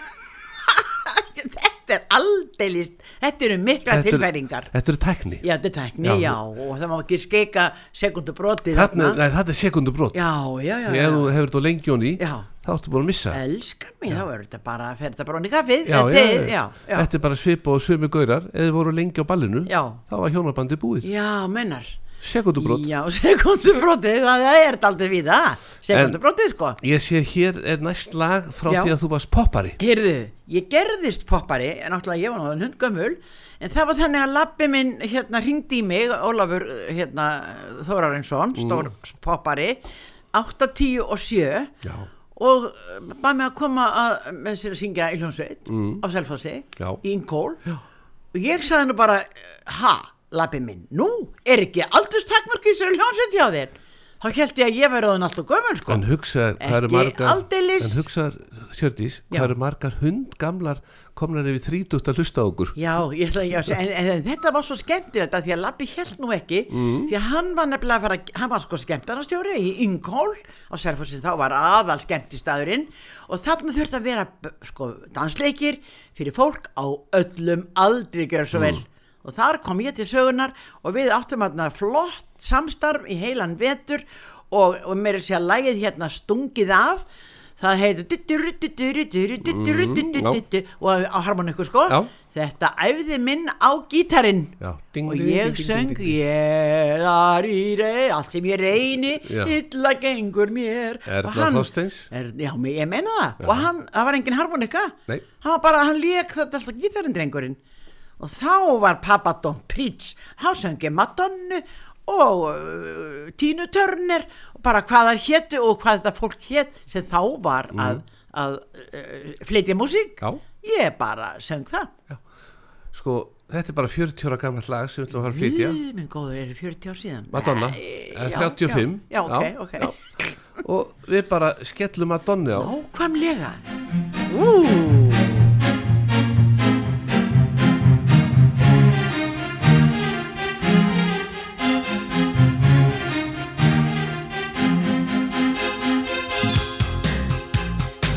þetta er aldeilis Þetta eru mikla Þetta er- tilfæringar þetta er tækni Já, þetta er tækni, Já. já, og það má ekki skeika sekundu brotið Þarna, nei, þetta er sekundubrót Já, já, já, ef þú já, hefur þetta lengi honni já. þá ertu búin að missa Elskar mig, þá er þetta bara fer þetta bara onni kaffið eh, Já, já, til- já. já, já, þetta er bara svipa og sömu gaurar eða þið voru lengi á ballinu já, þá var hjónabandi búið já, mennar sekundubrót Já, sekundubrótið, það er aldrei við það Sekundubrótið sko ég sé hér er næst lag frá Já. því að þú varst poppari Heyrðu, ég gerðist poppari en náttúrulega ég var náttúrulega hundgömmul en það var þannig að labbi minn hérna hringdi í mig, Ólafur hérna Þórarinsson, stór poppari 8, 10 og 7 já, og eh, bað mig að koma að, með sér að syngja í hljónsveit á Selfossi, Mm. Já. í Inkól og ég sagði henni bara ha, labbi minn, nú er ekki aldurstakmark í sér hljónsveit hjá þér þá held ég að ég verið orðin alltaf gömul sko. en hugsaðar hvað eru Ekki margar aldeilis. en hugsaðar, Hjördís, Já. hvað eru margar hund gamlar komnar yfir þrítugt að hlusta á okkur Já, ég ætla ekki að segja, en, en þetta var svo skemmtilegt að því að Lappi held nú ekki, því að hann var nefnilega að fara, hann var sko skemmtarnastjóri í Ingól á Sérfossi, þá var aðal skemmtistæðurinn og þarna þurfti að vera b- sko dansleikir fyrir fólk á öllum aldri gjör svo vel og þar kom ég til sögunar og við áttum aðna flott samstarf í heilan vetur og, og mér er sér að lagið hérna stungið af, það heitir dittur, dittur, dittur, dittur, dittur, já. dittur, og á harmoniku sko Já. þetta æfði minn á gítarinn já, ding, og ding, ding, ég ding, söng ding, ding. ég þar í rey allt sem ég reyni, Já. illa gengur mér Erla Og hann- Þorsteins? er, já, me- ég meina það og hann, það var engin harmonika Nei. hann var bara, hann lék þetta alltaf gítarinn drengurinn og þá var pappa Don Pritz þá söng ég Madonnu og uh, Tínu Törner og bara hvað þær hétu og hvað þetta fólk hét sem þá var að, að uh, flytja músík Mhm. já, ég bara söng það sko, þetta er bara 40 ára gammal lag sem við ætlum að fara að flytja Guð minn góður, eru 40 ár síðan? Madonna, Nei, eh, já, 35. Já, já ok, Já, ok já. og við bara skellum að donni á Nákvæmlega Ú,